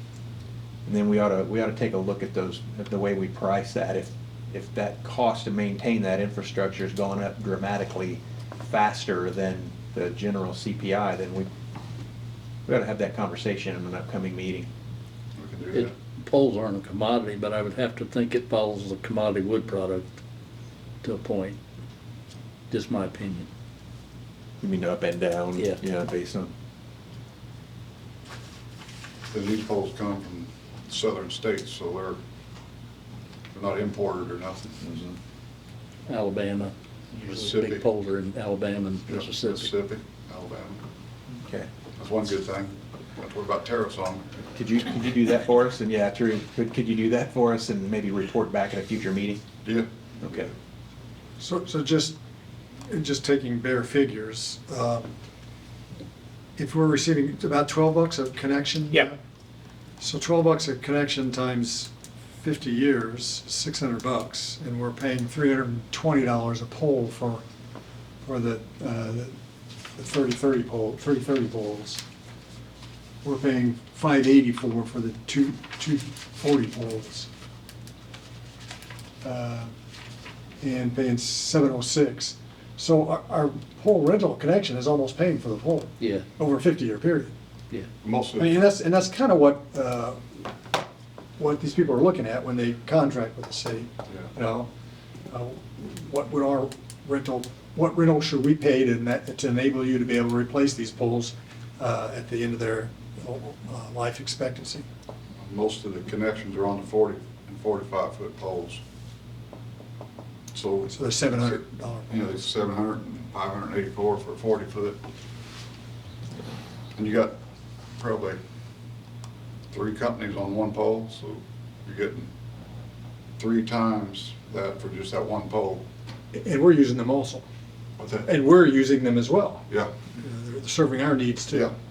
And then we ought to, we ought to take a look at those, at the way we price that. If, if that cost to maintain that infrastructure has gone up dramatically faster than the general CPI, then we, we ought to have that conversation in an upcoming meeting. We can do It, that. poles aren't a commodity, but I would have to think it follows the commodity wood product to a point. Just my opinion. You mean up and down? Yeah. Yeah, based on, The new poles come from southern states, so they're, they're not imported or nothing. mm-hmm. Alabama, usually the Mississippi. big poles are in Alabama and Yeah, Mississippi. Mississippi, Alabama. okay. That's one good thing. Don't worry about tariffs on it. Could you, could you do that for us? And yeah, true, could, could you do that for us and maybe report back at a future meeting? Yeah. Okay. so, so just, just taking bare figures, um, if we're receiving it's about twelve bucks a connection? Yep. So twelve bucks a connection times fifty years, six hundred bucks, and we're paying three hundred and twenty dollars a pole for, for the, uh, the thirty-thirty pole, thirty-thirty poles. We're paying five eighty-four for the two, two forty poles. Uh, And paying seven oh six. So our, our pole rental connection is almost paying for the pole Yeah, over a fifty-year period. yeah. Most I of, mean, and yeah, that's, and that's kind of what, uh, what these people are looking at when they contract with the city. You know, uh, what would our rental, what rental should we pay to, na- to enable you to be able to replace these poles uh, at the end of their uh, life expectancy? most of the connections are on the forty and forty-five foot poles. So. So they're seven hundred dollar You know, it's seven hundred and five hundred and eighty-four for a forty foot. And you got probably three companies on one pole, so you're getting three times that for just that one pole. And we're using them also, What's that? and we're using them as well. Yeah, You know, They're serving our needs too. yeah.